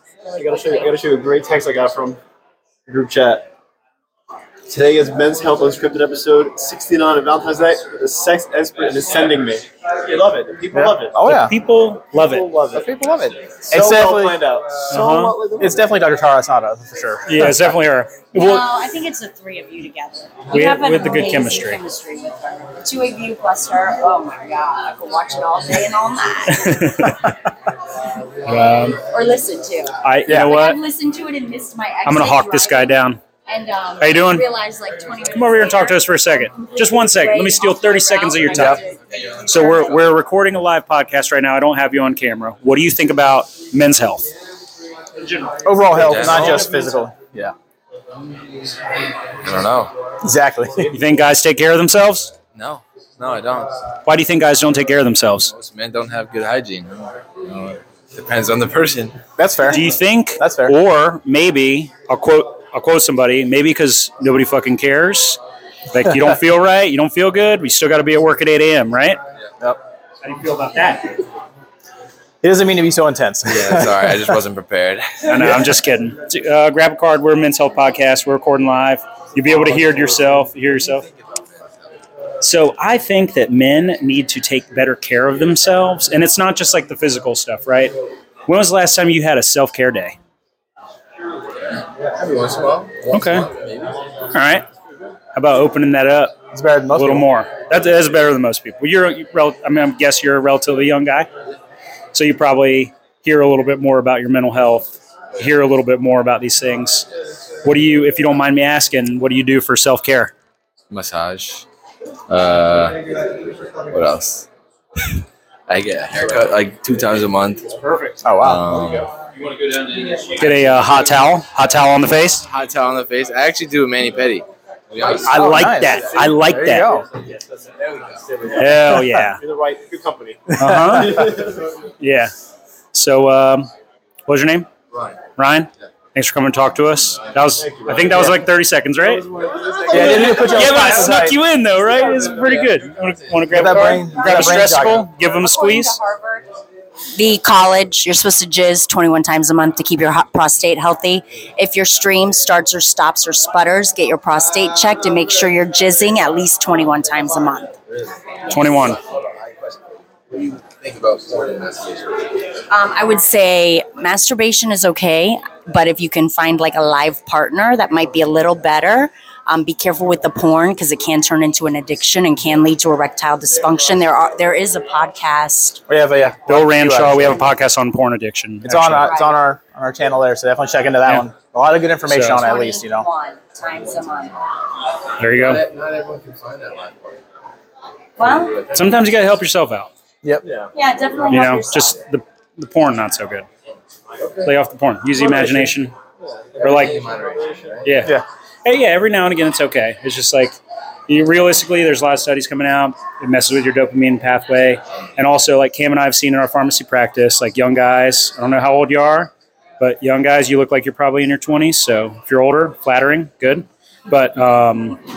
I gotta show you. I gotta show you a great text I got from the group chat. Today is Men's Health Unscripted episode 69 of Valentine's Day. The sex expert is sending me. You love it. People Yeah. love it. Oh, yeah. People love People it. love it. People love it. So it's, well definitely, planned out. So Uh-huh. well. it's definitely Dr. Tara Asada, for sure. Yeah, it's definitely her. No, Well, I think it's the three of you together. We- You have we an have the good amazing chemistry. with her. The two of you plus her. Oh my god, I could watch it all day and all night, um, or listen to. it. I. You Yeah. know I've what? listened to it and missed my. Exit I'm gonna hawk this guy driving down. And um, How you doing? Realized like 20 minutes Come over here and talk to later, us for a second. Just one second. Let me steal 30 seconds of your time. So we're, we're recording a live podcast right now. I don't have you on camera. What do you think about men's health? Overall health, Yeah. not just physical. Yeah. I don't know. Exactly. You think guys take care of themselves? No, no, I don't. Why do you think guys don't take care of themselves? Most men don't have good hygiene. You know, it depends on the person. That's fair. Do you think? That's fair. Or maybe I'll quote I'll quote somebody. Maybe because nobody fucking cares. Like you don't feel right, you don't feel good. We still got to be at work at 8 a.m. Right? Yep. How do you feel about that? It doesn't mean to be so intense. Yeah, sorry, I just wasn't prepared. I know. I'm just kidding. Uh, grab a card. We're a men's health podcast. We're recording live. You'll be able to hear it yourself. Hear yourself. So I think that men need to take better care of themselves, and it's not just like the physical stuff, right? When was the last time you had a self care day? Every once in a while. once in a Okay. while, All right. How about opening that up It's better than a most little people. more? That is better than most people. You're, you rel- I mean, I guess you're a relatively young guy, so you probably hear a little bit more about your mental health, hear a little bit more about these things. What do you, if you don't mind me asking, what do you do for self care? Massage. Uh, what else? I get a haircut like two times a month. Oh, wow. Um, Get a uh, hot towel, hot towel on the face. hot towel on the face. I actually do a mani pedi. to be honest. I Oh, like nice. that. I like There you that. go. Yes, that's it. There we go. Hell yeah. You're the right good company. Uh-huh. Uh huh. yeah. So, um, what was your name? Ryan. Ryan. Thanks for coming to talk to us. That was, I think that was like 30 seconds, right? Yeah, didn't you put your Yeah, but I That's snuck right. you in though, right? It's pretty good. Want to grab that a card? brain- grab that brain a stressful, give them a According to squeeze. Harvard, The college, you're supposed to jizz 21 times a month to keep your hot prostate healthy. If your stream starts or stops or sputters, get your prostate checked and make sure you're jizzing at least 21 times a month. 21. What do you think about porn investigation? Um, I would say masturbation is okay, but if you can find like a live partner, that might be a little better. Um, be careful with the porn because it can turn into an addiction and can lead to erectile dysfunction. There are there is a podcast. We have a Oh, yeah, Bill Ramshaw. We have a podcast on porn addiction. It's on actually. uh, it's on our on our channel there, so definitely check into that Yeah. one. A lot of good information So- on it, at least you know. 21 times a month. There you go. Not, not everyone can find that line part. Well, Sometimes you got to help yourself out. yeah, definitely. You help know, yourself. just the the porn not so good. Lay off the porn. Use the imagination. Or like, yeah, Yeah. Hey, yeah. Every now and again, it's okay. It's just like, you, realistically, there's a lot of studies coming out. It messes with your dopamine pathway, and also like Cam and I have seen in our pharmacy practice, like young guys. I don't know how old you are, but young guys, you look like you're probably in your 20s. So if you're older, flattering, good. But um,